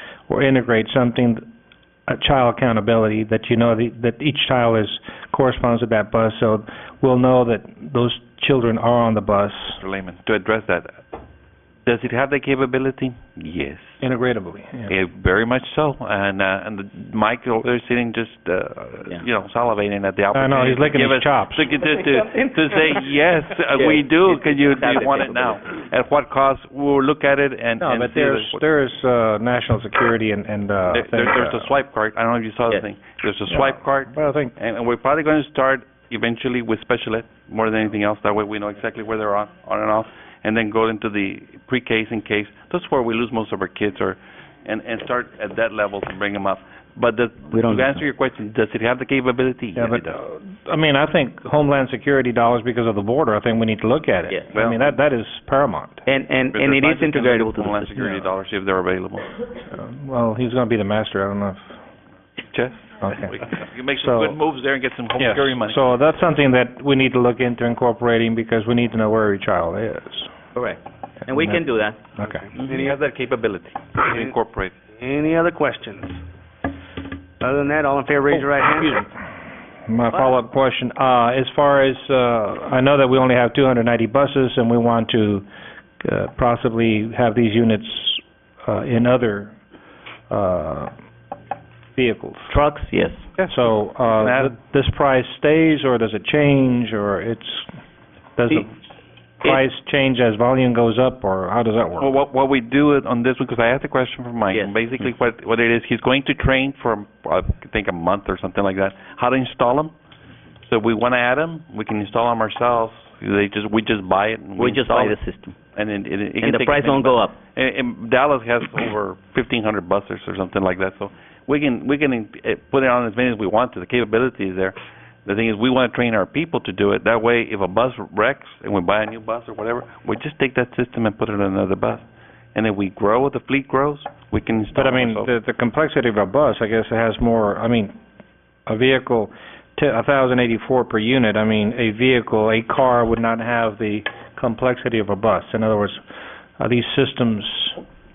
or integrate something, a child accountability, that you know the- that each child is, corresponds to that bus, so we'll know that those children are on the bus. Mr. Lehman, to address that, does it have the capability? Yes. Integratably, yeah. Eh, very much so. And uh, and the, Michael is sitting just, uh, Yeah. you know, salivating at the I opportunity. know, he's licking to give his us- chops. To, to, to, to say, yes, uh, Yeah, we do, it- because you, it's you want it now. At what cost? We'll look at it and, No, and but see there's, what- there is, uh, national security and, and, uh, there, there- things, there's uh, a swipe card. I don't know if you saw Yes. the thing. There's a yeah. swipe card, But I think, and, and we're probably going to start eventually with special ed more than anything else. That way we know exactly where they're on, on and off, and then go into the pre-K and case. That's where we lose most of our kids, or and and start at that level to bring them up. But the, We don't to lose answer them. your question, does it have the capability? yeah, Yes, it but, does. uh, I mean, I think Homeland Security dollars because of the border, I think we need to look at it. Yes. I mean, that, that is paramount. And, and, But and their it is budget can be integratable to the Homeland system. security dollars if they're available. Uh, Well, he's gonna be the master, I don't know if. Chess. Okay. We- You make So- some good moves there and get some home Yes. security money. So that's something that we need to look into incorporating because we need to know where every child is. Correct. And we can do that. Okay. Then Mm-hmm. you have that capability to incorporate. Any other questions? Other than that, all in favor, raise your right hand. My follow-up question, uh, as far as, uh, I know that we only have two hundred and ninety buses and we want to, uh, possibly have these units, uh, in other, uh, vehicles. Trucks, yes. So, uh, th- this price stays or does it change or it's, does the See, price change as volume goes up or how does that work? Well, what, what we do it on this one, because I asked a question from Mike, Yes. and basically what, what it is, he's going to train for, I think, a month or something like that, how to install them. So if we want to add them, we can install them ourselves, they just, we just buy it and we We just install buy it. the system. And then it, it can And the take price many won't go up. and, and Dallas has over fifteen hundred buses or something like that, so we can we can eh, put it on as many as we want to. The capability is there. The thing is, we want to train our people to do it. That way, if a bus wrecks and we buy a new bus or whatever, we just take that system and put it on another bus. And if we grow, the fleet grows, we can install. But I mean, ourselves. the, the complexity of a bus, I guess it has more, I mean, a vehicle, a thousand eighty-four per unit, I mean, a vehicle, a car would not have the complexity of a bus. In other words, are these systems,